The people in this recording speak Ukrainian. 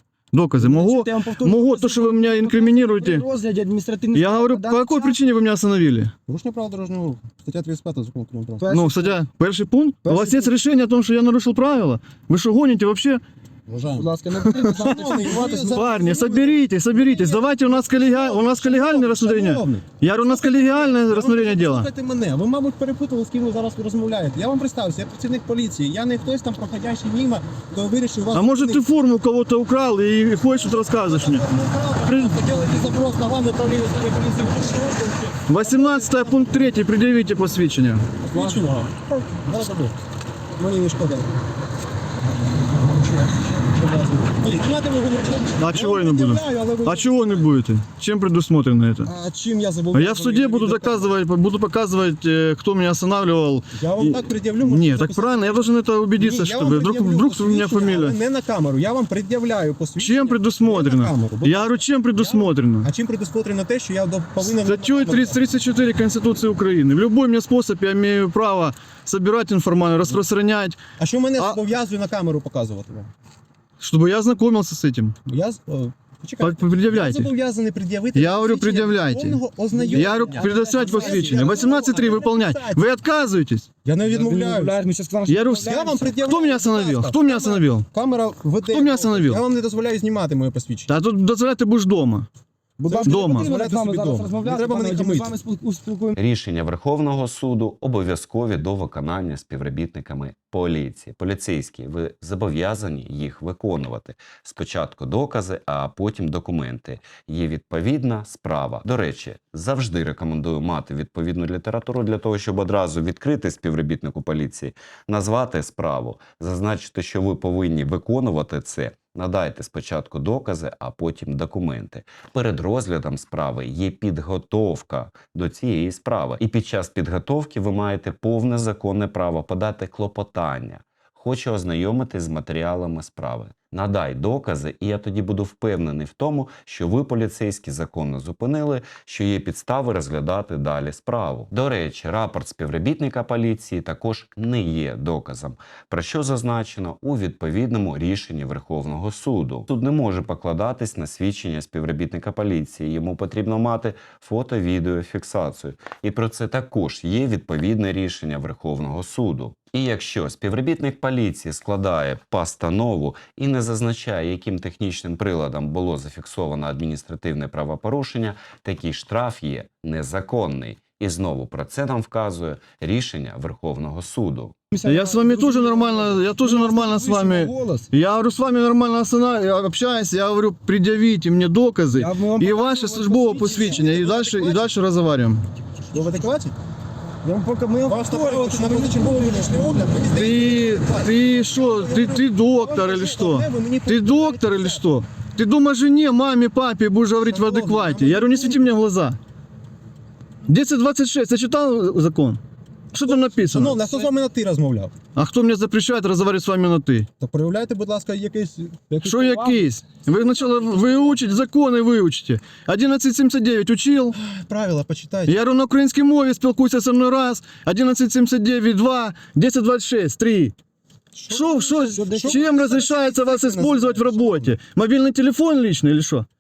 Доказы. Могу, я повторю, могу, то, что вы меня инкриминируете. Розгляді адміністративних Я говорю, по какой причине вы меня остановили? Порушення правил дорожнього руху. Стаття 35 закону про. Ну, кстати, первый пункт. У вас есть решение о том, что я нарушил правила? Вы что, гоните вообще? Будь ласка, не потрібно з нами спілкуватися. Парни, соберитесь, соберитесь. Давайте у нас колегіаль... у нас колегіальне розсудження. Я у нас колегіальне розсудження діла. Слухайте мене, ви, мабуть, перепутали, з ким ви зараз розмовляєте. Я вам представився, я працівник поліції. Я не хтось там проходящий мимо, хто вирішив вас. А може ти форму кого-то украл і хочеш тут розказуєш мені? Хотіли запрос на вам управління поліції. 18 пункт 3. Пред'явіть посвідчення. Посвідчення? Мені не шкода. А чего не буду? А чего не будете? Чем предусмотрено это? А чем я забыл? А я в суде буду доказывать, буду показывать, э, кто меня останавливал. Я вам так предъявлю. Нет, так правильно, я должен это убедиться, Ні, я чтобы вдруг, вдруг у меня посвідчення, фамилия. Не на камеру, я вам пред'являю посвідчення. Чем предусмотрено? Я говорю, чем предусмотрено? А чим предусмотрено те, що я до- повинен... Статьей 34 Конституции Украины. В любой мне способ я имею право собирать информацию, распространять. А що мене А- зобов'язує на камеру показувати? вам? Чтобы я ознакомился с этим. Я Предъявляйте. Я говорю, предъявляйте. Я говорю, предоставить посвящение. 18.3 выполнять. Вы отказываетесь. Я не відмовляюсь. Я говорю, кто меня остановил? Кто меня остановил? Камера веде. Хто мене остановив? Я вам не дозволяю снимать моє посвящение. Да тут дозволяй, ты будешь дома. Будь ласка, Дома. не потрібно з нами зараз розмовляти. Не треба мене Ми з хамити. вами спіл- спілкуємося. Рішення Верховного суду обов'язкові до виконання співробітниками поліції. Поліцейські, ви зобов'язані їх виконувати. Спочатку докази, а потім документи. Є відповідна справа. До речі, завжди рекомендую мати відповідну літературу для того, щоб одразу відкрити співробітнику поліції, назвати справу, зазначити, що ви повинні виконувати це. Надайте спочатку докази, а потім документи. Перед розглядом справи є підготовка до цієї справи. І під час підготовки ви маєте повне законне право подати клопотання. Хочу ознайомитись з матеріалами справи. Надай докази, і я тоді буду впевнений в тому, що ви поліцейські законно зупинили, що є підстави розглядати далі справу. До речі, рапорт співробітника поліції також не є доказом, про що зазначено у відповідному рішенні Верховного суду. Суд не може покладатись на свідчення співробітника поліції. Йому потрібно мати фото-відеофіксацію. І про це також є відповідне рішення Верховного суду. І якщо співробітник поліції складає постанову і не зазначає, яким технічним приладом було зафіксовано адміністративне правопорушення, такий штраф є незаконний. І знову про це нам вказує рішення Верховного суду. Я з вами дуже нормально, я дуже нормально з вами. Я говорю, з вами нормально общаюсь, я говорю, предъявите мне докази і ваше службове посвідчення, і далі, і дальше разговариваем. Вы в адеквате? Я вам поки ми Ты, ты что, ты, ты доктор или что? Ты доктор или что? Ты думаешь жене, маме, папе будешь говорить в адеквате? Я говорю, не свети мне в глаза. 1026, ты читал закон? Що там написано? Ну, я з вами на ти розмовляв. А хто мені запрещає розмовляти з вами на ти? Та проявляйте, будь ласка, якийсь. якийсь Що повагу. якийсь? Ви спочатку вивчіть, закони вивчите. 1179 учив. Правила почитайте. Я на українській мові спілкуюся со мною раз. 1179, 2, 1026, 3. Що, що, чим розрішається вас використовувати в роботі? Мобільний телефон лічний, чи що?